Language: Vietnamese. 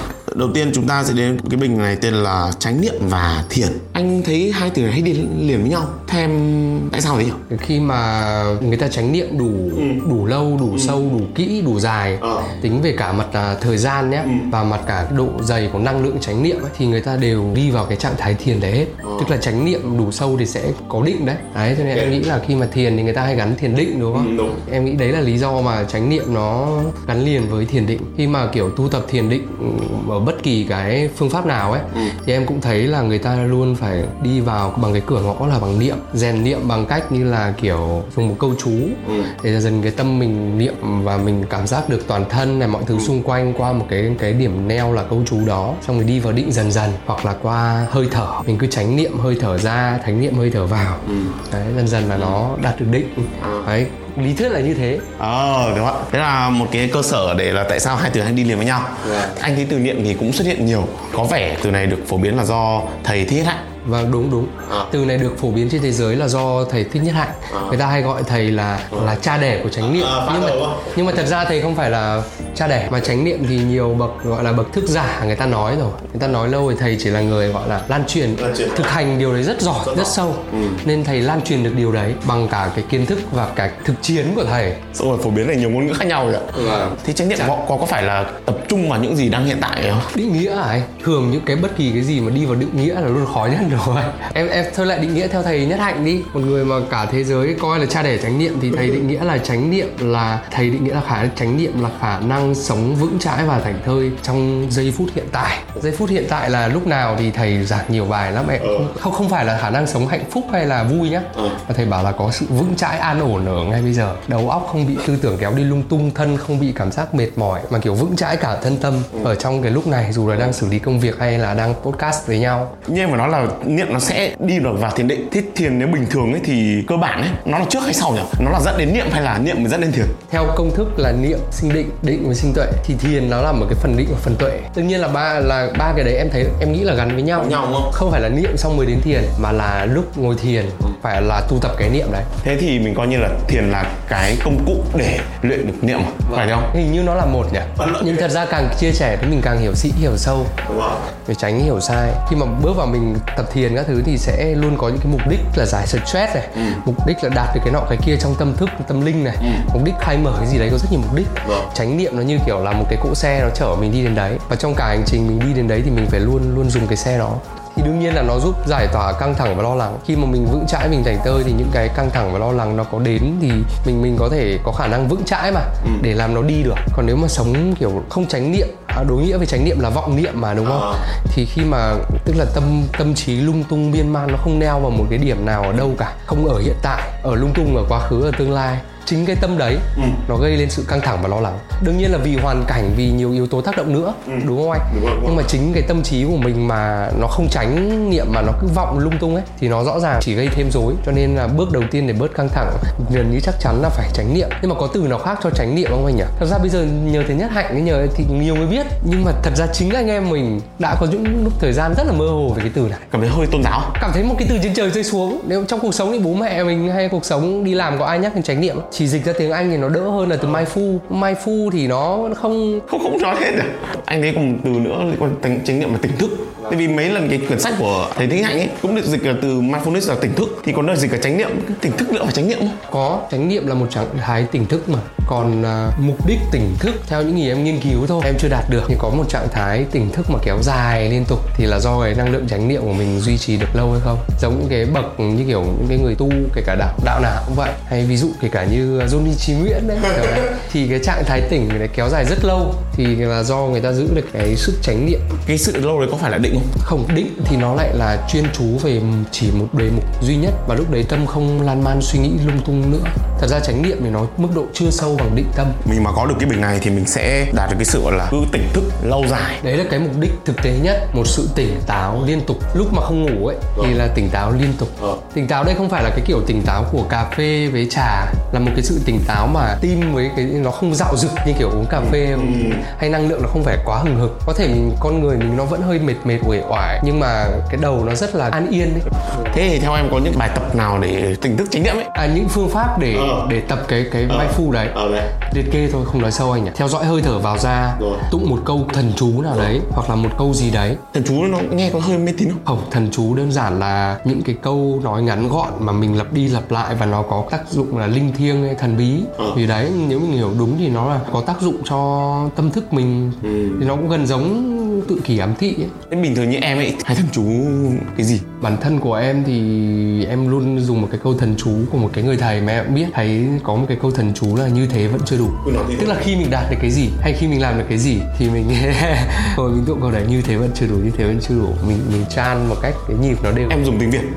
đầu tiên chúng ta sẽ đến cái bình này tên là chánh niệm và thiền. Anh thấy hai từ này hay đi liền với nhau? Thêm tại sao thế nhỉ? Khi mà người ta tránh niệm đủ đủ lâu đủ sâu đủ kỹ đủ dài Ờ. tính về cả mặt à, thời gian nhé và mặt cả độ dày của năng lượng chánh niệm ấy, thì người ta đều đi vào cái trạng thái thiền đấy hết. Tức là chánh niệm đủ sâu thì sẽ có định đấy. Đấy cho nên em nghĩ là khi mà thiền thì người ta hay gắn thiền định đúng không? Ừ, đúng. em nghĩ đấy là lý do mà chánh niệm nó gắn liền với thiền định. Khi mà kiểu tu tập thiền định ừ, ở bất kỳ cái phương pháp nào ấy thì em cũng thấy là người ta luôn phải đi vào bằng cái cửa ngõ là bằng niệm rèn niệm bằng cách như là kiểu dùng một câu chú. Để dần cái tâm mình niệm và mình cảm giác được toàn thân này mọi thứ xung quanh qua một cái cái điểm neo là câu chú đó. Xong rồi đi vào định dần dần hoặc là qua hơi thở. Mình cứ tránh niệm hơi thở ra thánh niệm hơi thở vào. Đấy dần dần là nó đạt được định. Đấy lý thuyết là như thế Ờ, đúng ạ. Thế là một cái cơ sở để là tại sao hai từ hay đi liền với nhau. Anh thấy từ niệm thì cũng xuất hiện nhiều. Có vẻ từ này được phổ biến là do thầy Thiết Hạnh. Vâng đúng đúng. À. Từ này được phổ biến trên thế giới là do thầy Thích Nhất Hạnh. Người ta hay gọi thầy là là cha đẻ của chánh niệm. À, nhưng mà nhưng mà thật ra thầy không phải là cha đẻ mà chánh niệm thì nhiều bậc gọi là bậc thức giả người ta nói rồi. Người ta nói lâu rồi thầy chỉ là người gọi là lan truyền, Lan truyền. thực hành điều đấy rất giỏi, rất, sâu. Nên thầy lan truyền được điều đấy bằng cả cái kiến thức và cả thực chiến của thầy. Xong rồi phổ biến thành nhiều ngôn ngữ khác nhau rồi ạ. Vâng. Thế chánh niệm có, có có phải là tập trung vào những gì đang hiện tại không? định nghĩa à ấy thường những cái bất kỳ cái gì mà đi vào định nghĩa là luôn khó nhất rồi. Em em thôi lại định nghĩa theo thầy nhất hạnh đi. Một người mà cả thế giới coi là cha đẻ chánh niệm thì thầy định nghĩa là chánh niệm là thầy định nghĩa là khả chánh niệm là khả năng sống vững chãi và thảnh thơi trong giây phút hiện tại. Giây phút hiện tại là lúc nào thì thầy giảng nhiều bài lắm em. Không không không phải là khả năng sống hạnh phúc hay là vui nhá. Mà thầy bảo là có sự vững chãi an ổn ở ngay bây giờ. Đầu óc không bị tư tưởng kéo đi lung tung thân không bị cảm giác mệt mỏi mà kiểu vững chãi cả thân tâm ở trong cái lúc này dù là đang xử lý công việc hay là đang podcast với nhau. Như em phải nói là niệm nó sẽ đi được vào thiền định. Thế thiền nếu bình thường ấy thì cơ bản ấy nó là trước hay sau nhỉ? Nó là dẫn đến niệm hay là niệm mới dẫn đến thiền? theo công thức là niệm sinh định định với sinh tuệ thì thiền nó là một cái phần định và phần tuệ tất nhiên là ba là ba cái đấy em thấy em nghĩ là gắn với nhau nhau không? không phải là niệm xong mới đến thiền mà là lúc ngồi thiền phải là tu tập cái niệm đấy Thế thì mình coi như là thiền là cái công cụ để luyện được niệm à? Phải không? hình như nó là một nhỉ nhưng thật ra càng chia sẻ thì mình càng hiểu sĩ hiểu sâu để tránh hiểu sai khi mà bước vào mình tập thiền các thứ thì sẽ luôn có những cái mục đích là giải stress này mục đích là đạt được cái nọ cái kia trong tâm thức tâm linh này mục đích khai mở cái gì đấy có rất nhiều mục đích. Vâng. chánh niệm nó như kiểu là một cái cỗ xe nó chở mình đi đến đấy và trong cả hành trình mình đi đến đấy thì mình phải luôn luôn dùng cái xe đó. Thì đương nhiên là nó giúp giải tỏa căng thẳng và lo lắng. Khi mà mình vững chãi mình thành tơi thì những cái căng thẳng và lo lắng nó có đến thì mình mình có thể có khả năng vững chãi mà để làm nó đi được. Còn nếu mà sống kiểu không tránh niệm à, đối nghĩa với chánh niệm là vọng niệm mà đúng không? Ờ. thì khi mà tức là tâm tâm trí lung tung miên man nó không neo vào một cái điểm nào ở đâu cả. Không ở hiện tại ở lung tung ở quá khứ ở tương lai chính cái tâm đấy nó gây lên sự căng thẳng và lo lắng. Đương nhiên là vì hoàn cảnh vì nhiều yếu tố tác động nữa đúng không anh? Đúng rồi, đúng nhưng mà chính cái tâm trí của mình mà nó không tránh niệm mà nó cứ vọng lung tung ấy thì nó rõ ràng chỉ gây thêm rối. Cho nên là bước đầu tiên để bớt căng thẳng gần như chắc chắn là phải tránh niệm. Nhưng mà có từ nào khác cho tránh niệm không anh nhỉ? Thật ra bây giờ nhờ thầy nhất hạnh nhờ thì nhiều người biết. Nhưng mà thật ra chính anh em mình đã có những lúc thời gian rất là mơ hồ về cái từ này. Cảm thấy hơi tôn giáo. cảm thấy một cái từ trên trời rơi xuống. Nếu trong cuộc sống thì bố mẹ mình hay cuộc sống đi làm có ai nhắc đến chánh niệm chỉ dịch ra tiếng anh thì nó đỡ hơn là từ mindful mindful thì nó không không không nói hết được. Anh thấy còn từ nữa liên quan đến chánh niệm là tỉnh thức tại vì mấy lần cái quyển sách của thầy Thích Hạnh ấy cũng được dịch là từ mindfulness là tỉnh thức thì còn đời dịch là chánh niệm tỉnh thức nữa phải chánh niệm không có chánh niệm là một trạng thái tỉnh thức mà. Còn à, mục đích tỉnh thức theo những gì em nghiên cứu thôi em chưa đạt được. Nhưng có một trạng thái tỉnh thức mà kéo dài liên tục thì là do cái năng lượng chánh niệm của mình duy trì được lâu hay không? Giống những cái bậc như kiểu những cái người tu kể cả đạo đạo nào cũng vậy. Hay ví dụ kể cả như Johnny Chí Nguyễn đấy. thì cái trạng thái tỉnh này kéo dài rất lâu thì là do người ta giữ được cái sức chánh niệm. Cái sự lâu đấy có phải là định không không? Định thì nó lại là chuyên chú về chỉ một đề mục duy nhất và lúc đấy tâm không lan man suy nghĩ lung tung nữa. Thật ra chánh niệm thì nó mức độ chưa sâu bằng định tâm. Mình mà có được cái bình này thì mình sẽ đạt được cái sự gọi là cứ tỉnh thức lâu dài. Đấy là cái mục đích thực tế nhất một sự tỉnh táo liên tục. Lúc mà không ngủ ấy thì là tỉnh táo liên tục. Ờ. tỉnh táo đây không phải là cái kiểu tỉnh táo của cà phê với trà là một cái sự tỉnh táo mà tim với cái nó không dạo dực như kiểu uống cà phê. Hay năng lượng nó không phải quá hừng hực. Có thể mình con người mình nó vẫn hơi mệt mệt uể oải. Nhưng mà cái đầu nó rất là an yên ấy. thế thì theo em có những bài tập nào để tỉnh thức chánh niệm ấy? À những phương pháp để Ờ. để tập cái cái mindful đấy. Ờ đấy. Liệt kê thôi không nói sâu anh nhỉ theo dõi hơi thở vào ra Rồi. tụng một câu thần chú nào đấy hoặc là một câu gì đấy. Thần chú nó nghe có hơi mê tín không? Không thần chú đơn giản là những cái câu nói ngắn gọn mà mình lặp đi lặp lại và nó có tác dụng là linh thiêng hay thần bí. Ờ. thì đấy nếu mình hiểu đúng thì nó là có tác dụng cho tâm thức mình. Thì nó cũng gần giống tự kỷ ám thị ấy. bình thường như em ấy hay thần chú cái gì? Bản thân của em thì em luôn dùng một cái câu thần chú của một cái người thầy mà em biết. Thầy có một cái câu thần chú là như thế vẫn chưa đủ. Ừ, tức là khi mình đạt được cái gì hay khi mình làm được cái gì thì mình rồi mình tụng câu đấy như thế vẫn chưa đủ như thế vẫn chưa đủ. Mình mình chan một cách cái nhịp nó đều. Em dùng tiếng việt.